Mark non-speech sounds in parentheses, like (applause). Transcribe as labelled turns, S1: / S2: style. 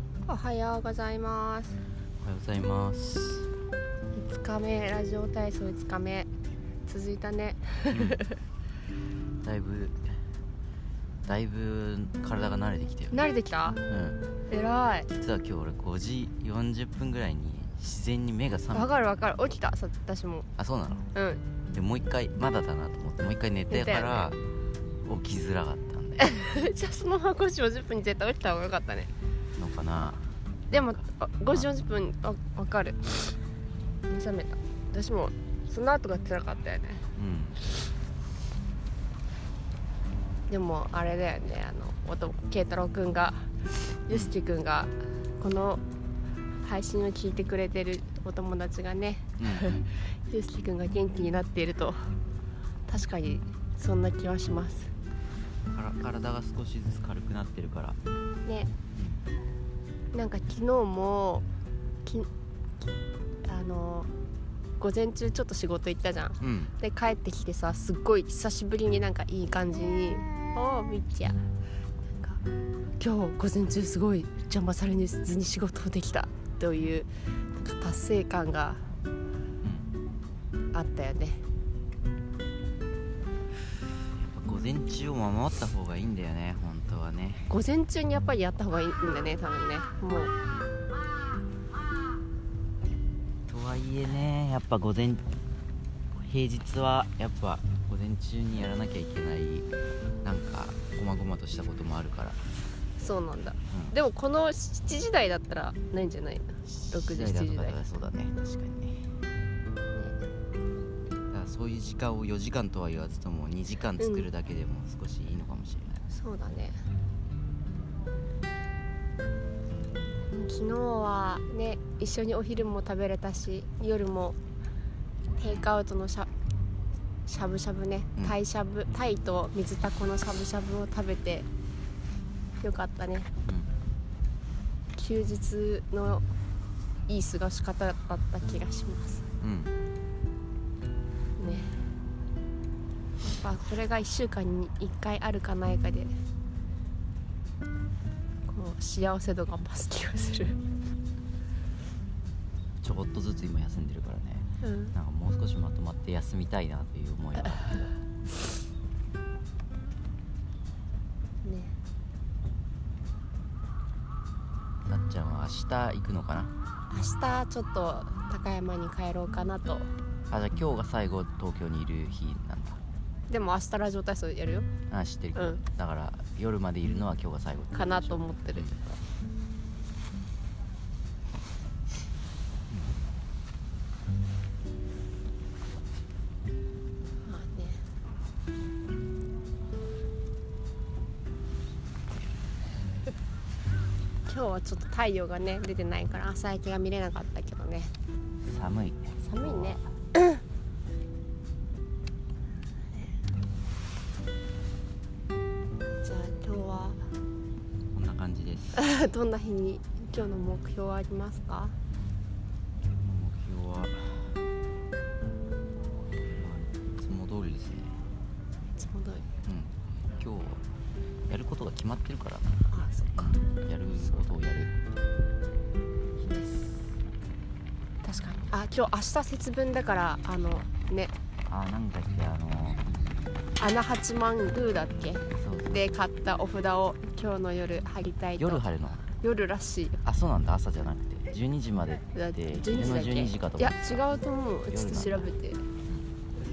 S1: おはようございます、
S2: 5日目ラジオ体操5日目続いたね
S1: うんだいぶだいぶ体が慣れてきてる、
S2: 慣れてきた
S1: うん、
S2: えらい
S1: 実は今日俺5時40分ぐらいに自然に目が覚
S2: わ
S1: めた
S2: かるわかる起きたそ私も
S1: あそうなの
S2: うん (laughs)
S1: でもう一回まだだなと思ってもう一回寝てから起きづらかったんで
S2: じゃあそのまま5時40分に絶対起きた方がよかったね
S1: のかな
S2: でもあ5時40分あわかる目覚めた私もその後が辛かったよね
S1: うん
S2: でもあれだよねあの音慶太郎くんがゆすきくんがこの配信を聞いてくれてるお友達がね
S1: うん (laughs)
S2: ゆうすけくんが元気になっていると確かにそんな気はします
S1: から体が少しずつ軽くなってるから
S2: ねなんか昨日もきあの午前中ちょっと仕事行ったじゃん
S1: うん
S2: で帰ってきてさすっごい久しぶりになんかいい感じに「おおみっちゃん」なんか「今日午前中すごい邪魔されずに仕事をできた」というなんか達成感が
S1: うん
S2: あったよね
S1: やっぱ午前中を守った方がいいんだよね本当はね
S2: 午前中にやっぱりやった方がいいんだね多分ねもう
S1: とはいえねやっぱ午前平日はやっぱ午前中にやらなきゃいけないなんかごまごまとしたこともあるから、
S2: そうなんだ
S1: うん、
S2: でもこの7時台だったらないんじゃない6時
S1: 7
S2: 7時
S1: だ
S2: 台
S1: とかそうだね確かにねだからそういう時間を4時間とは言わずとも2時間作るだけでも少しいいのかもしれない、
S2: そうだね昨日はね一緒にお昼も食べれたし夜もテイクアウトのしゃしゃぶしゃぶね、
S1: うん
S2: タイしゃぶタイと水タコのしゃぶしゃぶを食べてよかったね休日のいい過ごし方だった気がします
S1: うん、うん、
S2: ねやっぱこれが1週間に1回あるかないかでこう幸せ度が増す気がする、
S1: ちょこっとずつ今休んでるからね
S2: うん、
S1: なんかもう少しまとまって休みたいなという思いはあるけど
S2: ね
S1: さっちゃんは明日行くのかな
S2: 明日ちょっと高山に帰ろうかなと
S1: あじゃあ今日が最後東京にいる日なんだ
S2: でも明日ラジオ体操やるよ
S1: あ知ってるけど、
S2: うん
S1: だから夜までいるのは今日が最後ってことでしょ
S2: かなと思ってるまあね今日はちょっと太陽がね出てないから朝焼けが見れなかったけどね
S1: 寒い
S2: 寒いねじゃあ今日は
S1: こんな感じです (laughs)
S2: (laughs) どんな日に今日の目標はありますか
S1: 目標は、まあ、いつも通りですね
S2: いつも通り
S1: うん今日やることが決まってるから
S2: あそっか
S1: なやることをやる
S2: 確かにあ今日明日節分だからあのね
S1: あなんだっけあの
S2: 穴八幡宮だっけ
S1: そうそう
S2: で買ったお札を今日の夜貼りたいと
S1: 夜晴れの
S2: 夜らしいよ
S1: あそうなんだ朝じゃなくて12時まで
S2: だっ
S1: ってて
S2: 12時
S1: 昼の
S2: だっけ
S1: 12時かと
S2: い
S1: 思っ
S2: や
S1: て
S2: 違うと思うちょっと調べて